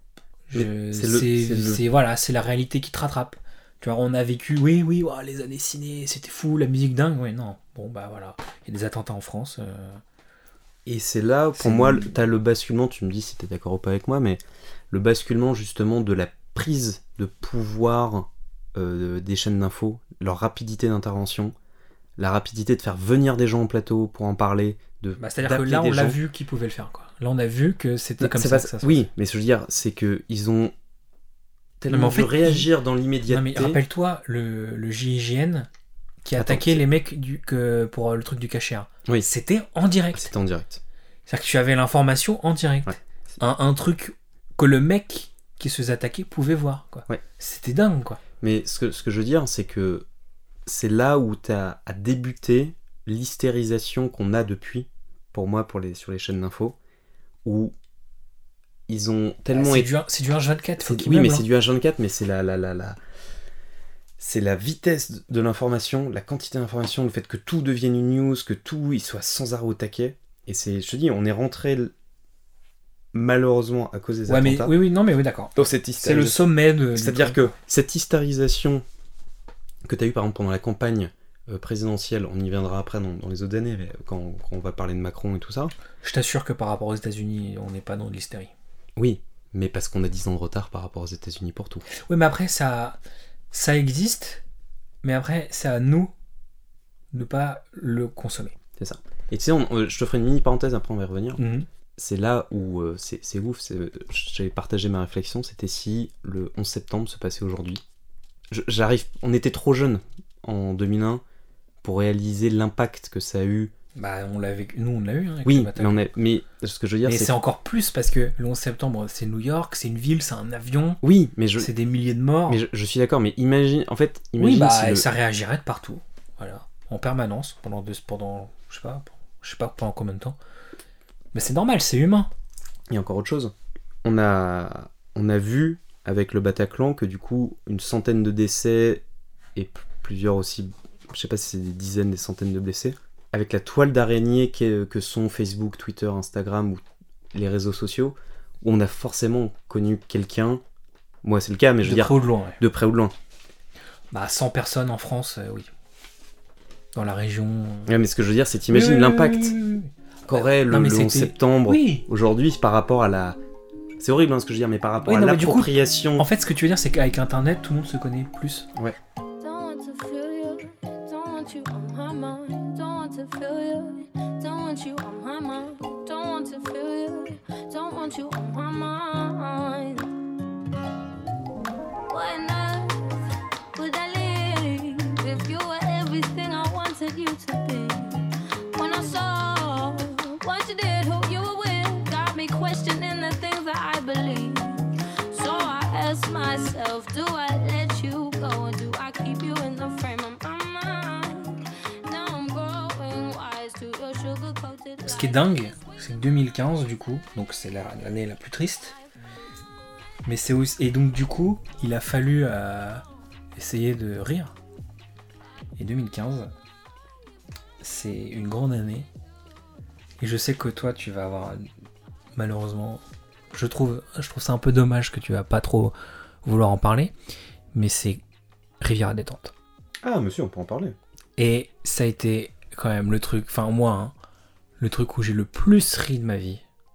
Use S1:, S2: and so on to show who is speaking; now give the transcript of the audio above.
S1: Mais
S2: Je-
S1: c'est le-
S2: c'est
S1: c'est le-
S2: c'est- voilà, c'est la réalité qui te rattrape. Tu vois, on a vécu, oui, oui, ouah, les années ciné, c'était fou, la musique dingue, ouais, non. Bon bah voilà, il y a des attentats en France. euh,
S1: Et c'est là,
S2: C'est-
S1: pour moi, le- t'as le basculement, tu me dis si t'es d'accord ou pas avec moi, mais le basculement justement de la prise de pouvoir euh, des chaînes d'infos, leur rapidité d'intervention, la rapidité de faire venir des gens au plateau pour en parler, de...
S2: bah, c'est-à-dire que
S1: d'appeler
S2: là, on
S1: des
S2: l'a
S1: gens.
S2: vu qu'ils pouvaient le faire quoi. Là, on a vu que c'était
S1: Non,
S2: comme
S1: Bah, c'est
S2: ça.
S1: pas
S2: que ça se
S1: Oui, mais ce que je veux dire, c'est que ils ont
S2: Non, mais
S1: tellement
S2: en
S1: fait,
S2: fait,
S1: réagir dans
S2: Non, mais
S1: l'immédiateté.
S2: rappelle-toi le, le JIGN qui a
S1: Attends,
S2: attaqué
S1: c'est-
S2: les mecs du, que, pour le truc du cachère.
S1: Oui.
S2: C'était en direct.
S1: C'était en direct.
S2: C'est-à-dire que tu avais l'information en direct.
S1: Ouais.
S2: Un, un truc que le mec qui se faisait attaquer pouvait voir. quoi.
S1: Ouais.
S2: C'était dingue, quoi.
S1: Mais ce que, ce que je veux dire, c'est que c'est là où t'as à débuter l'hystérisation qu'on a depuis, pour moi, pour les, sur les chaînes d'infos, où ils ont tellement
S2: Bah, C'est
S1: été-
S2: du, un- c'est du 1-24, faut
S1: c'est-
S2: qu'il
S1: Oui,
S2: meuble,
S1: mais c'est
S2: hein.
S1: du H24, mais c'est la, la, la, la- C'est la vitesse de l'information, la quantité d'information, le fait que tout devienne une news, que tout il soit sans arrêt au taquet. Et c'est, je te dis, on est rentré l- malheureusement à cause des
S2: Ouais, mais,
S1: attentats.
S2: oui, oui, non, mais oui, d'accord.
S1: dans cette
S2: C'est le euh,
S1: hystérisation.
S2: sommet de.
S1: C'est-à-dire que cette hystarisation que tu as eue par exemple pendant la campagne euh, présidentielle, on y viendra après dans, dans les autres années, mais quand, quand on va parler de Macron et tout ça.
S2: Je t'assure que par rapport aux États-Unis, on n'est pas dans de l'hystérie.
S1: Oui, mais parce qu'on a 10 ans de retard par rapport aux États-Unis pour tout.
S2: Oui, mais après, ça, ça existe, mais après, c'est à nous de pas le consommer.
S1: Et tu sais, on- euh, je te ferai une mini parenthèse, après on va y revenir. C'est là où euh, c'est c'est ouf, c'est- euh, j'avais partagé ma réflexion, c'était si le 11 septembre se passait aujourd'hui. Je- J'arrive, on était trop jeunes en 2001 pour réaliser l'impact que ça a eu.
S2: Bah, on l'a vécu, nous, on l'a eu. hein, avec le
S1: Oui, mais,
S2: Bataclan.
S1: on est- mais ce que je veux dire,
S2: Mais
S1: c'est
S2: c'est encore plus parce que le 11 septembre, c'est New York, c'est une ville, c'est un avion,
S1: oui, mais je,
S2: c'est des milliers de morts.
S1: Mais je, je suis d'accord, mais imagine, en fait, imagine
S2: Oui, bah,
S1: si le-
S2: et ça réagirait de partout. Voilà. En permanence, pendant deux, pendant, je sais pas, je sais pas pendant combien de temps. Mais c'est normal, c'est humain.
S1: il y a encore autre chose. On a, on a vu avec le Bataclan que du coup, une centaine de décès et p- plusieurs aussi, je sais pas si c'est des dizaines, des centaines de blessés, avec la toile d'araignée qu'est- que sont Facebook, Twitter, Instagram ou les réseaux sociaux, où on a forcément connu quelqu'un. Moi, c'est le cas, mais je veux
S2: de
S1: dire
S2: près ou de loin. ouais.
S1: de près ou de loin.
S2: Bah, 100 personnes en France, euh, oui. Dans la région.
S1: Ouais, mais ce que je veux dire, c'est t'imagines l'impact
S2: Oui, oui, oui.
S1: qu'aurait le,
S2: Non, mais
S1: le 11
S2: c'était-
S1: septembre.
S2: Oui.
S1: aujourd'hui par rapport à la. C'est horrible hein, ce que je veux dire, mais par rapport
S2: Oui,
S1: à
S2: non, mais du coup,
S1: l'appropriation.
S2: En fait, ce que tu veux dire, c'est qu'avec Internet, tout le monde se connaît plus.
S3: Don't want to feel you, don't want you on my mind. Don't want to feel you, don't want you on my mind. Don't want to feel you, don't want you on my mind. What on earth would I live if you were everything I wanted you to be? When I saw what you did, who you were with, got me questioning the things that I believe. So I ask myself, do I let you go or do I keep you in the frame of my mind? Now I'm growing wise to your sugar coated.
S2: Ce qui est dingue, c'est que 2015, du coup, donc c'est la- l'année la plus triste. Mais c'est aussi... Et donc, du coup, il a fallu euh, essayer de rire. Et 2015, c'est une grande année. Et je sais que toi, tu vas avoir, malheureusement, je trouve, je trouve ça un peu dommage que tu vas pas trop vouloir en parler. Mais c'est Rivière à détente.
S1: Ah, monsieur, on peut en parler.
S2: Et ça a été quand même le truc, enfin moi, hein, le truc où j'ai le plus ri de ma vie